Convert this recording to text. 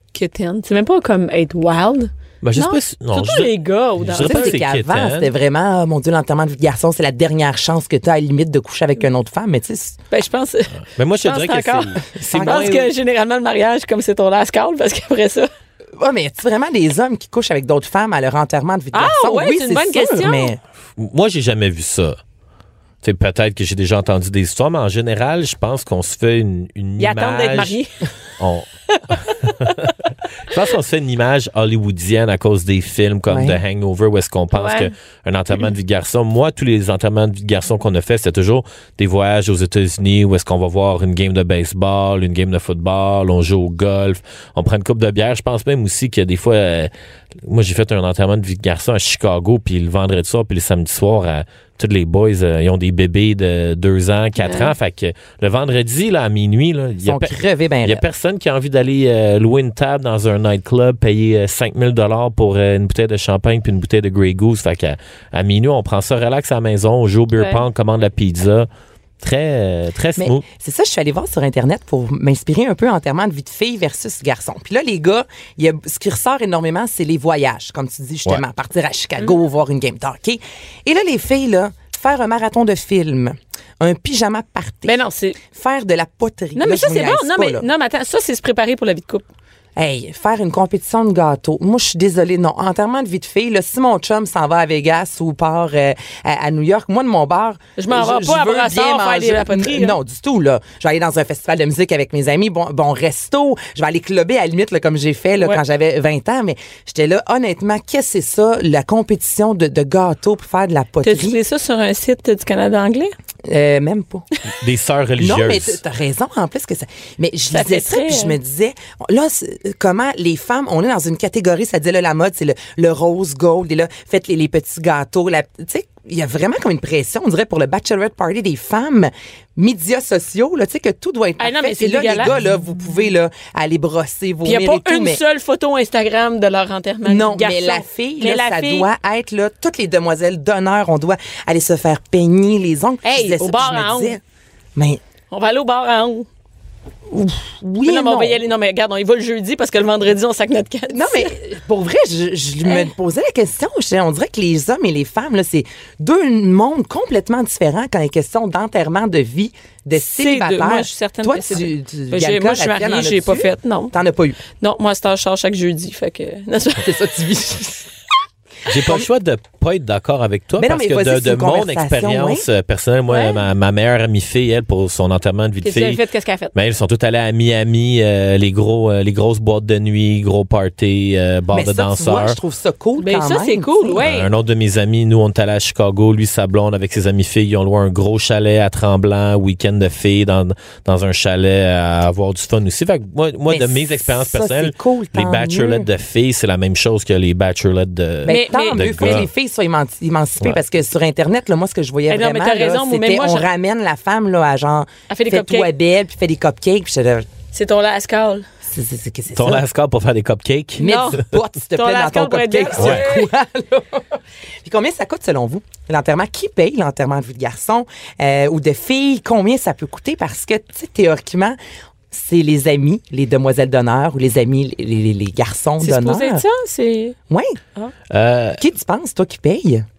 quétaine. C'est même pas comme être wild. Ben, je sais Non, pas si- non, Surtout je- les gars ou je dans dirais pas Tu sais, que c'est c'est qu'avant, quétaine. c'était vraiment, oh, mon Dieu, l'enterrement de vie de garçon, c'est la dernière chance que tu as à la limite de coucher avec une autre femme. Mais tu sais, Ben, je pense. Mais moi, je Je te dirais pense que encore. c'est- Je c'est pense moins- que généralement, le mariage, comme c'est ton last call, parce qu'après ça. c'est- ouais, mais y a vraiment des hommes qui couchent avec d'autres femmes à leur enterrement de vie de Ah, garçon? ouais, oui, c'est une bonne sûr, question. Mais Moi, j'ai jamais vu ça. Tu sais, peut-être que j'ai déjà entendu des histoires, mais en général, je pense qu'on se fait une, une Il image. attend d'être marié. On- je pense qu'on se fait une image hollywoodienne à cause des films comme Ouais. The Hangover où est-ce qu'on pense Ouais. qu'un enterrement de vie de garçon, moi, tous les enterrements de vie de garçon qu'on a fait, c'était toujours des voyages aux États-Unis où est-ce qu'on va voir une game de baseball, une game de football, on joue au golf, on prend une coupe de bière. Je pense même aussi que des fois, euh, moi, j'ai fait un enterrement de vie de garçon à Chicago, puis le vendredi soir, puis le samedi soir, à, tous les boys, euh, ils ont des bébés de 2 ans, 4 ans. Fait que le vendredi, là, à minuit, là, il ils y a sont pe- crevés ben bien il n'y a personne qui a envie d'aller euh, louer une table dans un nightclub, payer 5000 dollars pour euh, une bouteille de champagne puis une bouteille de Grey Goose. Fait qu'à à minuit, on prend ça relax à la maison, on joue au beer Ouais. pong, commande la pizza. Très, euh, très Mais smooth. c'est ça, je suis allée voir sur Internet pour m'inspirer un peu enterrement de vie de fille versus garçon. Puis là, les gars, il y a, ce qui ressort énormément, c'est les voyages, comme tu dis justement, Ouais. partir à Chicago, Mhm. voir une game de hockey. Et là, les filles, là, faire un marathon de films, un pyjama party, Mais Ben, non, c'est. faire de la poterie. Non, Là, mais je ça, vous c'est bon. niaise Non, pas, mais, là. non, mais attends, ça, c'est se préparer pour la vie de couple. Hey, faire une compétition de gâteau. Moi, je suis désolée, non. Enterrement de vie de fille, là, si mon chum s'en va à Vegas ou part euh, à, à New York, moi, de mon bar, Je m'en vais pas à veux Brassard bien faire manger. des vapoteries, là. Non, du tout, là. Je vais aller dans un festival de musique avec mes amis, bon, bon resto. Je vais aller clubber, à la limite, là, comme j'ai fait là, Ouais. quand j'avais 20 ans. Mais j'étais là, honnêtement, qu'est-ce que c'est ça, la compétition de, de gâteau pour faire de la T'as-tu poterie? trouvé ça sur un site du Canada anglais? Euh, même pas. Des sœurs religieuses. Non, mais t- t'as raison en plus que ça. Mais je Ça lisais fait ça, très, puis je euh, me disais, là, c'est- comment les femmes, on est dans une catégorie, ça dit là, la mode, c'est le, le rose gold, et là, faites les, les petits gâteaux, la, tu sais, il y a vraiment comme une pression, on dirait, pour le bachelorette party des femmes, médias sociaux, là, tu sais, que tout doit être Ah non, parfait. mais c'est Puis là, les dégueulasse. gars, là, vous pouvez, là, aller brosser vos Puis il n'y a mires et pas tout, une mais- seule photo Instagram de leur enterrement. non, du garçon. mais la fille, Mais là, la ça fille- doit être là. Toutes les demoiselles d'honneur, on doit aller se faire peigner les ongles. Hey, Je disais au ça, bar puis je me à disais, ongles. Mais On va aller au bar à ongles. oui, Mais non, mais on non. va y aller. Non, mais regarde, on y va le jeudi parce que le vendredi, on sac notre canne. Non, mais pour vrai, je, je me posais la question. Je sais, on dirait que les hommes et les femmes, là, c'est deux mondes complètement différents quand il est question d'enterrement de vie, de C'est célibataire. deux. Moi, je suis certaine Toi, que c'est tu, deux. tu- Ben, j'ai- Bianca, moi, je suis la tienne, mariée, en j'ai as-tu? pas fait, non. T'en as pas eu. Non, moi, c'est en char chaque jeudi. Fait que. C'est ça, tu vis. J'ai pas le choix de pas être d'accord avec toi Mais non, parce mais que vas-y, de, c'est de une mon conversation, expérience euh, personnelle, moi, Ouais. ma, ma meilleure amie fille, elle, pour son enterrement de vie de Qu'est-ce qu'elle a fille, fait? Qu'est-ce qu'elle a fait? ben, elles sont toutes allées à Miami, euh, les gros, euh, les grosses boîtes de nuit, gros party, euh, bar Mais de ça, tu vois, danseurs. je trouve ça cool Ben, quand ça, même, c'est cool, tu sais. ouais. Euh, Un autre de mes amis, nous, on est allés à Chicago. Lui, sa blonde, avec ses amis filles, ils ont loué un gros chalet à Tremblant, week-end de filles, dans, dans un chalet à avoir du fun aussi. Fait que moi, moi Mais de mes expériences ça, personnelles, c'est cool, les tant bachelorettes mieux. de filles, c'est la même chose que les bachelorettes de. Ben, Mais- tant mais- mieux de faut gars. que les filles soient éman- émancipées Ouais. parce que sur Internet, là, moi, ce que je voyais Eh non, mais vraiment, t'as là, raison, mais c'était moi, on je- ramène la femme là, à genre, Elle fait des fais-toi cupcakes. belle, puis fais des cupcakes. Puis j'étais là, C'est ton lascal. c'est c'est- c'est- c'est Ton ça? lascar pour faire des cupcakes. Mets Non. du pot, s'il te Ton plaît, dans lascar ton pour être cupcake. bien c'est quoi, là? Puis combien ça coûte, selon vous, l'enterrement? Qui paye l'enterrement de vie de garçon euh, ou de fille? Combien ça peut coûter? Parce que, tu sais, théoriquement, c'est les amis, les demoiselles d'honneur ou les amis, les, les- les garçons C'est supposé être d'honneur. ça? C'est. Oui. Euh, Qui tu penses, toi, qui paye?